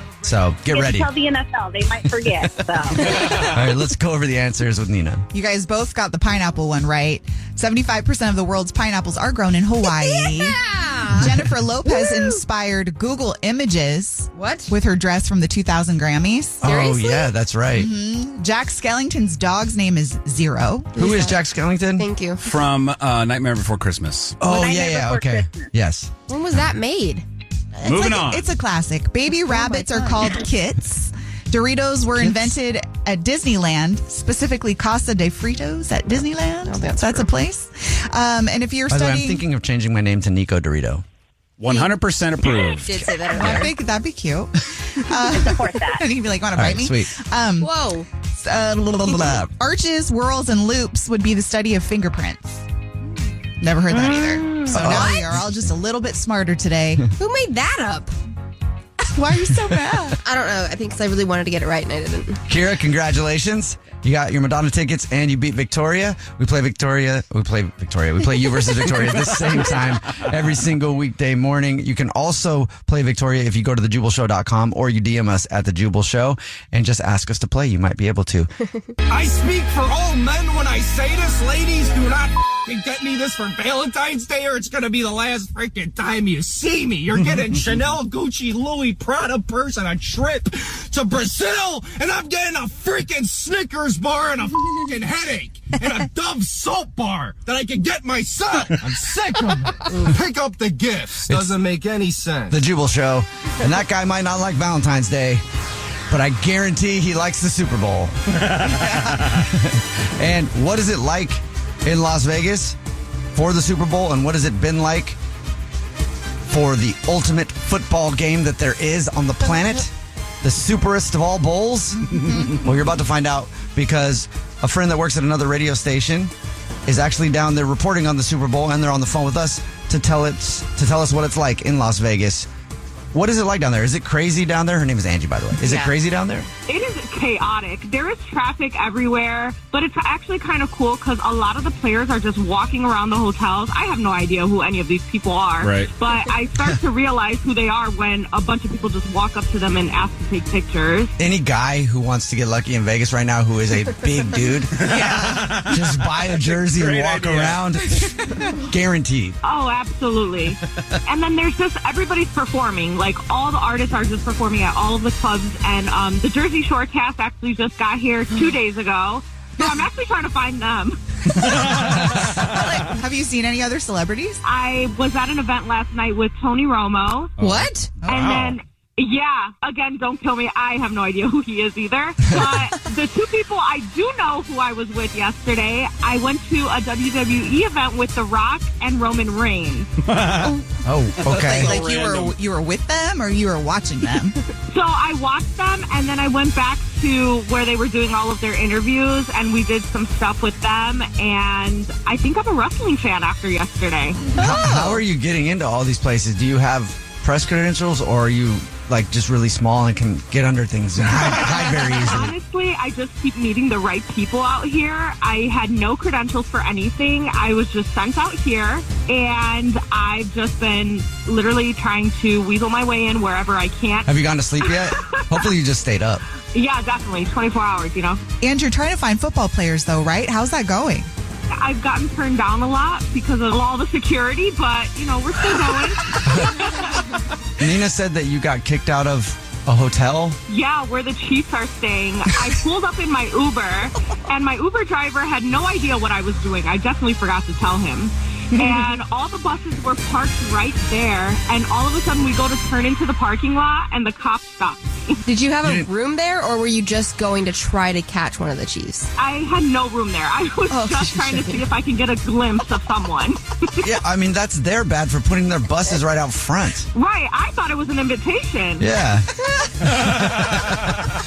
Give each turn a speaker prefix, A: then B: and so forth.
A: So get
B: Didn't
A: ready.
B: Tell the NFL they might forget. So.
A: All right, let's go over the answers with Nina.
C: You guys both got the pineapple one right. 75% of the world's pineapples are grown in Hawaii. Jennifer Lopez inspired Google Images. What? With her dress from the 2000 Grammys.
A: Oh, yeah, that's right.
C: Mhm. Jack Skellington's dog's name is Zero.
A: Who is Jack Skellington?
D: Thank you.
E: From uh, Nightmare Before Christmas.
A: Oh, yeah, yeah, okay. Yes.
D: When was that made?
C: It's
E: Moving
C: like-
E: on.
C: It's a classic. Baby rabbits are called kits. Doritos were invented at Disneyland, specifically Casa de Fritos at Disneyland. Oh, that's a place. Um, and if you're
A: By the way, I'm
C: studying,
A: thinking of changing my name to Nico Dorito.
E: 100% approved.
C: Did say that. That'd be, that'd be cute. Uh, support that. And you'd be like, want
A: All
C: to bite
A: right,
C: me?
A: sweet.
C: Um, Whoa. Uh, blah, blah, blah, blah. Arches, whirls, and loops would be the study of fingerprints. Never heard that
F: Mm.
C: either.
A: Mm.
C: So now
D: What?
A: Oh.
C: we are all just a little bit smarter today.
D: Who made that up?
C: Why are you so mad?
D: I don't know. I think because I really wanted to get it right and I didn't.
A: Kira, congratulations. You got your Madonna tickets and you beat Victoria. We play Victoria. We play Victoria. We play you versus Victoria at the same time every single weekday morning. You can also play Victoria if you go to thejubelshow.com or you DM us at the Jubal Show and just ask us to play. You might be able to.
G: I speak for all men when I say this. Ladies, do not f***ing get me this for Valentine's Day or it's going to be the last freaking time you see me. You're getting Chanel, Gucci, Louis, Prada purse on a trip to Brazil, and I'm getting a freaking Snickers bar and a f***ing headache and a Dove soap bar that I can get myself. I'm sick of it. Pick up the gifts. Doesn't make any sense.
A: The Jubal Show. And that guy might not like Valentine's Day, but I guarantee he likes the Super Bowl. and what is it like in Las Vegas for the Super Bowl? And what has it been like for the ultimate football game that there is on the planet? The superest of all bowls? well, you're about to find out because a friend that works at another radio station is actually down there reporting on the Super Bowl and they're on the phone with us to tell it to tell us what it's like in Las Vegas. What is it like down there? Is it crazy down there? Her name is Angie, by the way. Is it
F: Yeah.
A: crazy down there?
F: It is chaotic. There is traffic everywhere, but it's actually kind of cool because a lot of the players are just walking around the hotels. I have no idea who any of these people are,
H: Right.
F: but I start to realize who they are when a bunch of people just walk up to them and ask to take pictures.
A: Any guy who wants to get lucky in Vegas right now who is a big dude, just buy a jersey and
F: great
A: walk
F: idea.
A: around. Guaranteed.
F: Oh, absolutely. and then there's just everybody's performing. Like all the artists are just performing at all of the clubs, and um, the Jersey Shore cast actually just got here
C: Mm.
F: two days ago. So I'm actually trying to find them.
C: Have you seen any other celebrities?
F: I was at an event last night with Tony Romo.
C: Oh. What?
F: And
C: Wow.
F: then. Yeah, again, don't kill me. I have no idea who he is either. But the two people I do know who I was with yesterday, I went to a WWE event with The Rock and Roman Reigns.
A: Oh, okay.
C: Like, like you were you were with them or you were watching them?
F: So I watched them, and then I went back to where they were doing all of their interviews, and we did some stuff with them. And I think I'm a wrestling fan after yesterday.
C: Oh,
A: How, how are you getting into all these places? Do you have press credentials or are you like just really small and can get under things and hide, hide very easily?
F: Honestly, I just keep meeting the right people out here. I had no credentials for anything. I was just sent out here, and I've just been literally trying to weasel my way in wherever I can.
A: Have you gone to sleep yet? Hopefully you just stayed up.
F: Yeah, definitely. 24 hours, you know?
C: And you're trying to find football players though, right? How's that going?
F: I've gotten turned down a lot because of all the security, but, you know, we're still going.
A: Nina said that you got kicked out of a hotel.
F: Yeah, where the Chiefs are staying. I pulled up in my Uber, and my Uber driver had no idea what I was doing. I definitely forgot to tell him. And all the buses were parked right there, and all of a sudden we go to turn into the parking lot, and the cop stops.
D: Did you have
F: You
D: a
F: didn't-
D: room there, or were you just going to try to catch one of the Chiefs?
F: I had no room there. I was just trying to see if I can get a glimpse of someone.
A: yeah, I mean that's their bad for putting their buses right out front.
F: Right, I thought it was an invitation.
A: Yeah.